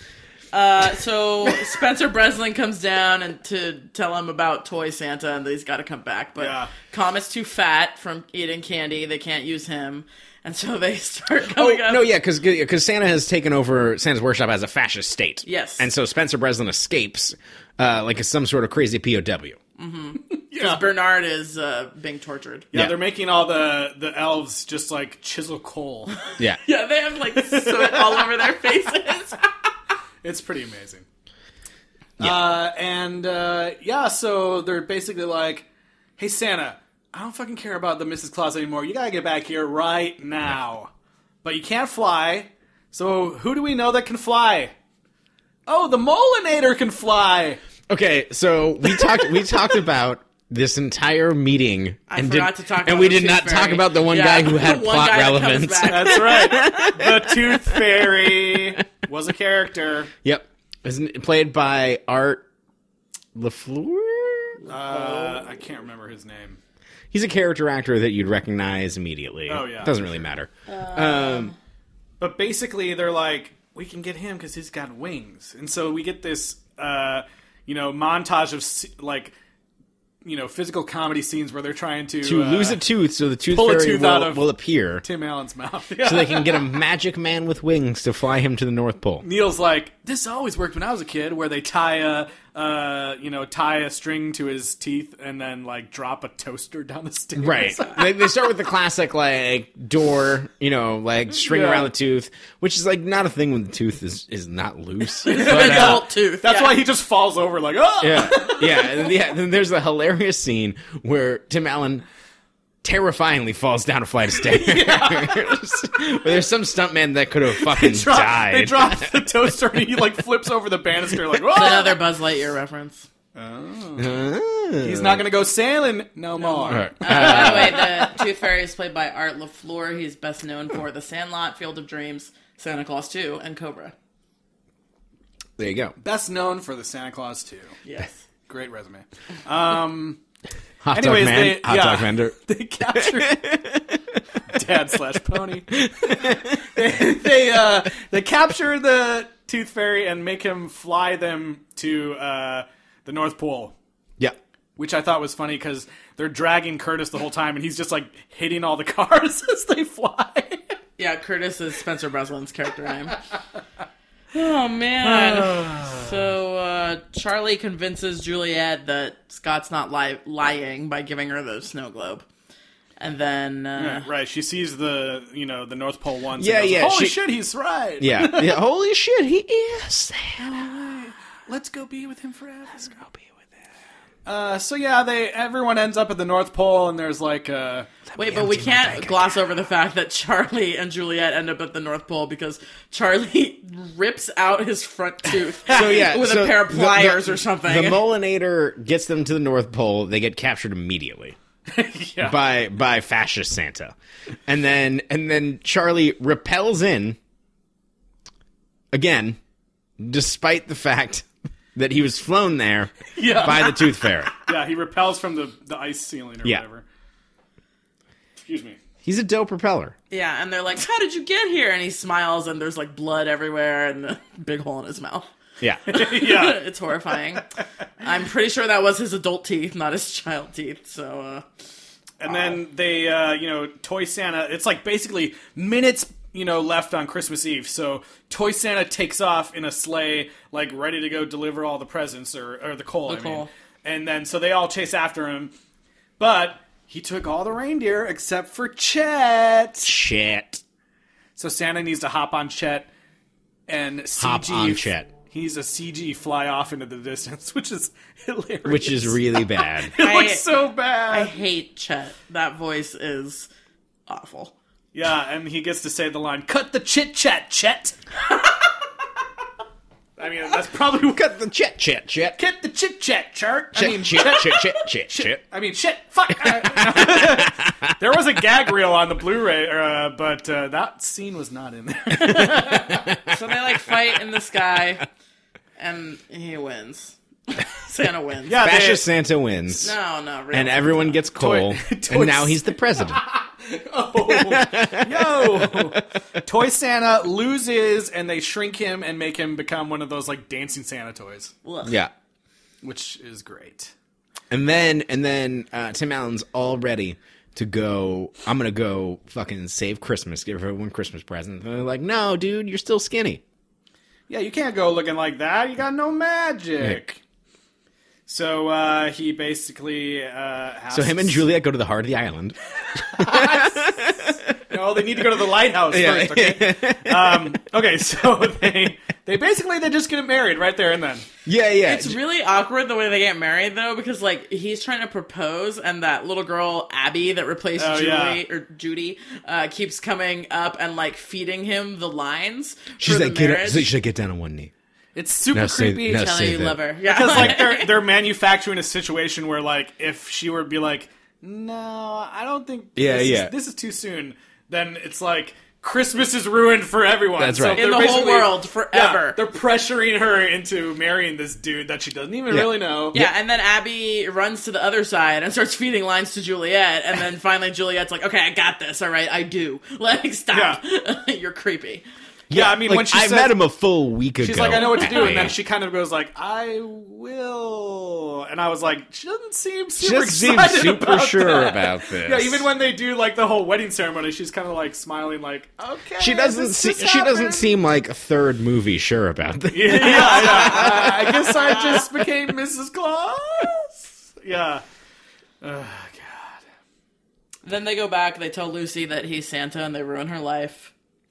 Uh, so Spencer Breslin comes down and to tell him about Toy Santa and that he's got to come back, but Yeah. Comet's too fat from eating candy. They can't use him, and so they start Oh going up. no, yeah, because Santa has taken over Santa's workshop as a fascist state. Yes. and so Spencer Breslin escapes, uh, like some sort of crazy POW. Yeah. Bernard is uh, being tortured. Yeah, Yeah. they're making all the the elves just like chisel coal. Yeah, Yeah, they have like soot all over their faces. it's pretty amazing. Uh, and uh, yeah, so they're basically like, "Hey Santa, I don't fucking care about the Mrs. Claus anymore. You gotta get back here right now." But you can't fly. So who do we know that can fly? Oh, the Molinator can fly. Okay, so we talked we talked about this entire meeting I and forgot did, to talk about and we the did not Tooth talk Fairy. about the one Yeah, guy who the had one plot guy that comes relevance. back. That's right. the Tooth Fairy was a character. Yep. Isn't it played by Art LaFleur? Uh, I can't remember his name. He's a character actor that you'd recognize immediately. Oh, yeah, Doesn't for really matter. Uh, But basically, they're like, we can get him because he's got wings, and so we get this, uh, you know, montage of s- like, you know, physical comedy scenes where they're trying to To uh, lose a tooth so the tooth pull a fairy tooth will, out of- will appear Tim Allen's mouth. so they can get a magic man with wings to fly him to the North Pole. Neil's like, this always worked when I was a kid, where they tie a, uh, you know, tie a string to his teeth and then like drop a toaster down the stairs. Right. they, they start with the classic like door, you know, like string Yeah. around the tooth, which is like not a thing when the tooth is is not loose. Big But, uh, adult tooth. That's yeah. why he just falls over like, oh, yeah, yeah, and then, yeah. Then there's a hilarious scene where Tim Allen terrifyingly falls down a flight of stairs. But There's some stuntman that could have fucking Drop- died. They drop the toaster and he like flips over the banister like, whoa! Another Buzz Lightyear reference. He's not gonna go sailing no, more. By the way, the Tooth Fairy is played by Art LaFleur. He's best known for The Sandlot, Field of Dreams, Santa Claus 2, and Cobra. There you go. Best known for the Santa Claus 2. Yes. Great resume. Hot Anyways, dog man. they- hot yeah. dog vendor. They captured dad slash pony. they they, uh, they capture the tooth fairy and make him fly them to uh, the North Pole, Yeah. which I thought was funny because they're dragging Curtis the whole time and he's just like hitting all the cars as they fly. Yeah, Curtis is Spencer Breslin's character name. Oh man! so uh, Charlie convinces Juliet that Scott's not li- lying by giving her the snow globe, and then uh, right, she sees the you know the North Pole once. Yeah, and goes, yeah, Holy she- shit, he's right. Yeah. yeah. Holy shit, he is. Let's go be with him forever. Let's go be with him. Uh, so yeah, they everyone ends up at the North Pole, and there's like uh, wait, but we can't gloss over the fact that Charlie and Juliet end up at the North Pole because Charlie rips out his front tooth So yeah, with so a pair of the- pliers the- or something. The Molinator gets them to the North Pole. They get captured immediately by by fascist Santa, and then and then Charlie repels in again, despite the fact that he was flown there yeah, by the Tooth Fairy. yeah, he repels from the, the ice ceiling or Yeah. whatever. Excuse me. He's a dope repeller. yeah, and they're like, "How did you get here?" And he smiles, and there's like blood everywhere and a big hole in his mouth. Yeah, Yeah, it's horrifying. I'm pretty sure that was his adult teeth, not his child teeth. So, uh, and then they, uh, you know, Toy Santa. It's like basically minutes, you know, left on Christmas Eve. So Toy Santa takes off in a sleigh, like ready to go deliver all the presents or or the coal. I mean. coal. And then so they all chase after him, but he took all the reindeer except for Chet. shit. So Santa needs to hop on Chet and CG. Hop on Chet. He needs a CG fly off into the distance, which is hilarious. Which is really bad. it I- looks so I bad. hate Chet. That voice is awful. yeah, and he gets to say the line, "Cut the chit chat, Chet." I mean, that's probably what. Cut the chit chit chit. Cut the chit chat, Chet. I mean, Chit chit chit chit chit chit. I mean, shit. Fuck. I- there was a gag reel on the Blu-ray, uh, but uh, that scene was not in there. So they like fight in the sky, and he wins. Santa wins. Yeah, they- Fascist Santa wins. No, no, really. and everyone gets coal, toys. and now he's the president. Yo! Toy Santa loses and they shrink him and make him become one of those like dancing Santa toys, yeah, which is great. and then and then uh, Tim Allen's all ready to go. I'm gonna go fucking save Christmas, give everyone Christmas presents. And they're like, "No, dude, you're still skinny." Yeah, you can't go looking like that. You got no magic. So uh, he basically uh, asks, So him and Juliet go to the heart of the island. No, Oh, they need to go to the lighthouse Yeah. first. Okay. um, okay. So they they basically they just get married right there and then. Yeah, yeah. It's really awkward the way they get married though, because like he's trying to propose, and that little girl Abby that replaced Oh, Julie yeah. or Judy uh, keeps coming up and like feeding him the lines. she's for like, the "Get up." marriage. She's like, "Get down on one knee." It's super No, say- creepy. no, Tell say you that. love her. Yeah, Because like they're they're manufacturing a situation where like if she were to be like, no, I don't think. Yeah, this yeah. Is, this is too soon. Then it's like Christmas is ruined for everyone. That's right. they're In the whole basically- world, yeah, forever. they're pressuring her into marrying this dude that she doesn't even Yeah. really know. Yeah, and then Abby runs to the other side and starts feeding lines to Juliet, and then finally Juliet's like, "Okay, I got this. All right, I do. Like, stop. You're creepy." Yeah, I mean, like, when she I said- met him a full week ago. She's like, I know what to do, and Yeah. then she kind of goes like, "I will," and I was like, "She doesn't seem super just seems excited super about sure that. about this. Yeah, even when they do like the whole wedding ceremony, she's kind of like smiling, like, "Okay." she doesn't this see, just she doesn't happened." seem like a third movie sure about this. yeah, yeah, yeah. I guess I just became Mrs. Claus. Yeah. Then they go back. They tell Lucy that he's Santa, and they ruin her life.